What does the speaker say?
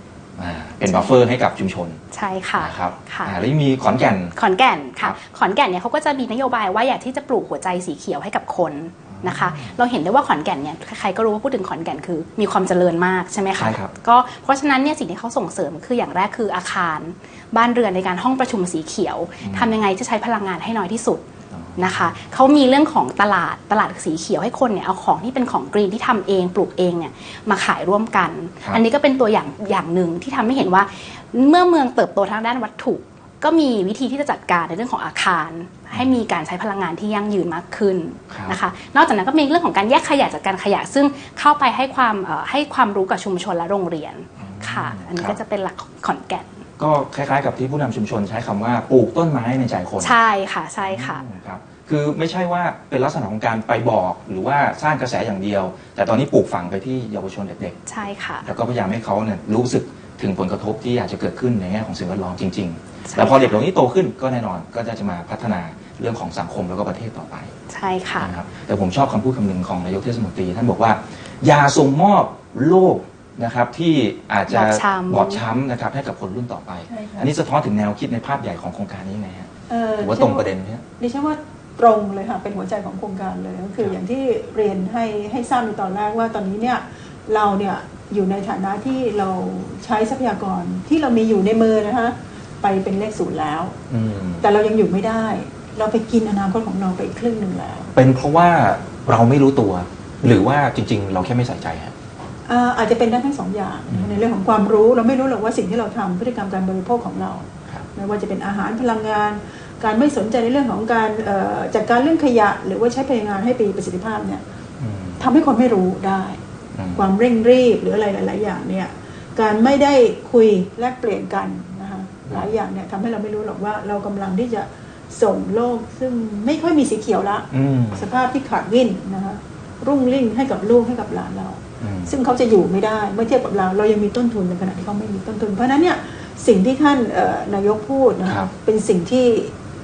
อ่าเป็นบัฟเฟอร์ให้กับชุมชน ใช่ค่ะนะครับค่ะอ่าแล้วยังมีขอนแก่น ขอนแก่นครัค่ะบขอนแก่นเนี่ยเขาก็จะมีนโยบายว่าอยากที่จะปลูกหัวใจสีเขียวให้กับคน นะคะ เราเห็นได้ว่าขอนแก่นเนี่ยใครๆก็รู้ว่าพูดถึงขอนแก่นคือ มีความเจริญมากใช่ไหมคะใช่ครับก็เพราะฉะนั้นเนี่ยสิ่งที่เขาส่งเสริมคืออย่างแรกคืออาคาร บ้านเรือนในการห้องประชุมสีเขียวทำยังไงจะใช้พลังงานให้น้อยที่สุดนะคะเขามีเรื่องของตลาดตลาดสีเขียวให้คนเนี่ยเอาของที่เป็นของกรีนที่ทำเองปลูกเองเนี่ยมาขายร่วมกันครับอันนี้ก็เป็นตัวอย่างอย่างหนึ่งที่ทำให้เห็นว่า เมื่อเมืองเติบโตทางด้านวัตถุ ก็มีวิธีที่จะจัดการในเรื่องของอาคาร ให้มีการใช้พลังงานที่ยั่งยืนมากขึ้นครับนะคะ นอกจากนั้นก็มีเรื่องของการแยกขยะจัดการขยะ ซึ่งเข้าไปให้ความเอ่อให้ความรู้กับชุมชนและโรงเรียนค่ะ อันนี้ครับก็จะเป็นหลักของขอนแก่นก็คล้ายๆกับที่ผู้นำชุมชนใช้คำว่าปลูกต้นไม้ในใจคน ใช่ค่ะใช่ค่ะอืมครับคือไม่ใช่ว่าเป็นลักษณะของการไปบอกหรือว่าสร้างกระแสอย่างเดียว แต่ตอนนี้ปลูกฝังไปที่เยาวชนเด็กใช่ค่ะๆแล้วก็พยายามให้เขาเนี่ยรู้สึก ถึงผลกระทบที่อาจจะเกิดขึ้นในแง่ของสิ่งแวดล้อมจริงใช่ๆแล้วพอเด็กเหล่านี้โตขึ้นก็แน่นอนก็จะมาพัฒนาเรื่องของสังคมแล้วก็ประเทศต่อไปใช่ค่ะนะครับแต่ผมชอบคำพูดคำหนึ่งของนายกเทศมนตรีท่านบอกว่า อย่าส่งมอบโลกนะครับที่อาจจะบอบช้ำบอบช้ำนะครับให้กับคนรุ่นต่อไปใช่ค่ะอันนี้สะท้อนถึงแนวคิดในภาพใหญ่ของโครงการนี้ยังไงฮะเอ่อถือว่าตรงประเด็นไหมฮะดิฉันว่าตรงเลยค่ะเป็นหัวใจของโครงการเลยก็คือครับอย่างที่เรียนให้ให้ทราบในตอนแรกว่าตอนนี้เนี่ยเราเนี่ย อยู่ในฐานะที่เราใช้ทรัพยากรที่เรามีอยู่ในมือนะคะไปเป็นเลขศูนย์แล้วอืมแต่เรายังอยู่ไม่ได้ เราไปกินอนาคตของเราไปอีกครึ่งหนึ่งแล้ว เป็นเพราะว่าเราไม่รู้ตัว หรือว่าจริง ๆ เราแค่ไม่ใส่ใจฮะอ่าอาจจะเป็นได้ทั้งสองอย่างอืมในเรื่องของความรู้เราไม่รู้หรอกว่าสิ่งที่เราทำพฤติกรรมการบริโภคของเราครับไม่ว่าจะเป็นอาหารพลังงาน การไม่สนใจในเรื่องของการเอ่อจัดการเรื่องขยะ หรือว่าใช้พลังงานให้มีประสิทธิภาพเนี่ยอืมทำให้คนไม่รู้ได้อืม ความเร่งรีบหรืออะไรหลาย ๆ อย่างเนี่ยการไม่ได้คุยแลกเปลี่ยนกันนะคะหลายอย่างเนี่ยทำให้เราไม่รู้หรอกว่าเรากำลังที่จะส่งโลกซึ่งไม่ค่อยมีสีเขียวละอืมสภาพที่ขาดวินนะคะรุ่งริ่งให้กับลูกให้กับหลานเราอืมซึ่งเขาจะอยู่ไม่ได้เมื่อเทียบกับเราเรายังมีต้นทุนในขณะที่เขาไม่มีต้นทุน เพราะฉะนั้นเนี่ยสิ่งที่ท่านเอ่อนายกพูดนะครัคะบเป็นสิ่งที่